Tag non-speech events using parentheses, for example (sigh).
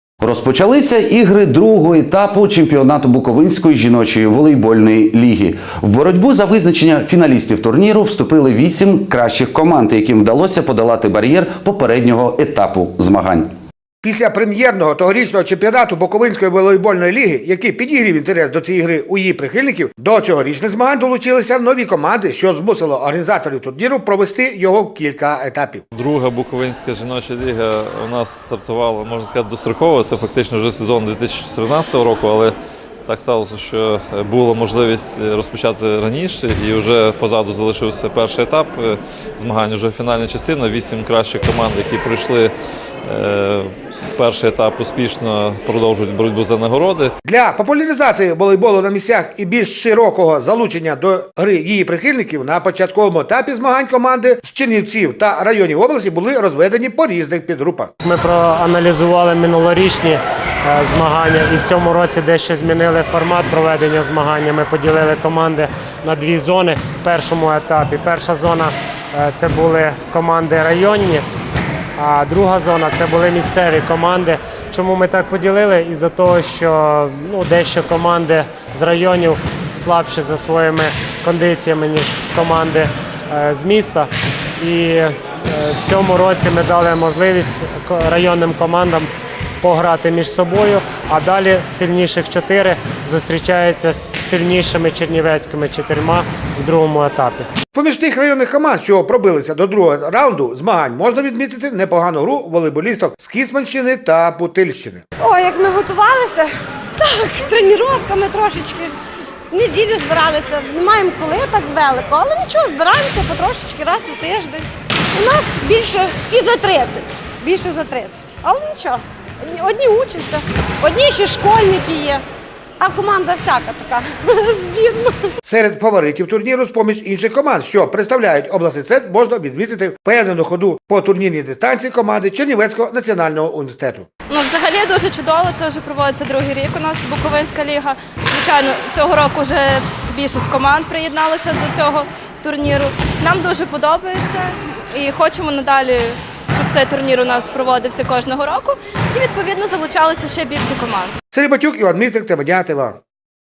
Розпочалися ігри другого етапу чемпіонату Буковинської жіночої волейбольної ліги. В боротьбу за визначення фіналістів турніру вступили вісім кращих команд, яким вдалося подолати бар'єр попереднього етапу змагань. Після прем'єрного тогорічного чемпіонату Буковинської волейбольної ліги, який підігрів інтерес до цієї гри у її прихильників, до цьогорічних змагань долучилися нові команди, що змусило організаторів турніру провести його в кілька етапів. Друга Буковинська жіноча ліга у нас стартувала, можна сказати, достроково. Це фактично вже сезон 2014 року, але так сталося, що була можливість розпочати раніше, і вже позаду залишився перший етап е, змагань. Вже фінальна частина. Вісім кращих команд, які пройшли е, перший етап успішно, продовжують боротьбу за нагороди. Для популяризації волейболу на місцях і більш широкого залучення до гри її прихильників на початковому етапі змагань команди з Чернівців та районів області були розведені по різних підгрупах. Ми проаналізували минулорічні е, змагання і в цьому році дещо змінили формат проведення змагання. Ми поділили команди на дві зони в першому етапі. Перша зона е, це були команди районні, а друга зона це були місцеві команди. Чому ми так поділили? Із-за того, що ну, дещо команди з районів слабші за своїми кондиціями, ніж команди е, з міста. І е, в цьому році ми дали можливість районним командам пограти між собою, а далі сильніших чотири зустрічаються з сильнішими чернівецькими чотирма в другому етапі. Поміж тих районних команд, що пробилися до другого раунду змагань, можна відмітити непогану гру волейболісток з Кісманщини та Путильщини. Ой, як ми готувалися, так, тренуваннями трошечки. Неділю збиралися. Не маємо коли так велико, але нічого, збираємося потрошечки раз у тиждень. У нас більше всі за 30. Більше за 30. Але нічого. Одні учаться, одні ще школьники є, а команда всяка така (laughs) збірна. Серед фаворитів турніру, з поміж інших команд, що представляють обласний центр, можна відмітити впевнену ходу по турнірній дистанції команди Чернівецького національного університету. Ну, взагалі дуже чудово. Це вже проводиться другий рік. У нас Буковинська ліга. Звичайно, цього року вже більшість команд приєдналося до цього турніру. Нам дуже подобається і хочемо надалі, цей турнір у нас проводився кожного року. І відповідно залучалися ще більше команд. Сергій Батюк, Іван Мітрик, ТВА.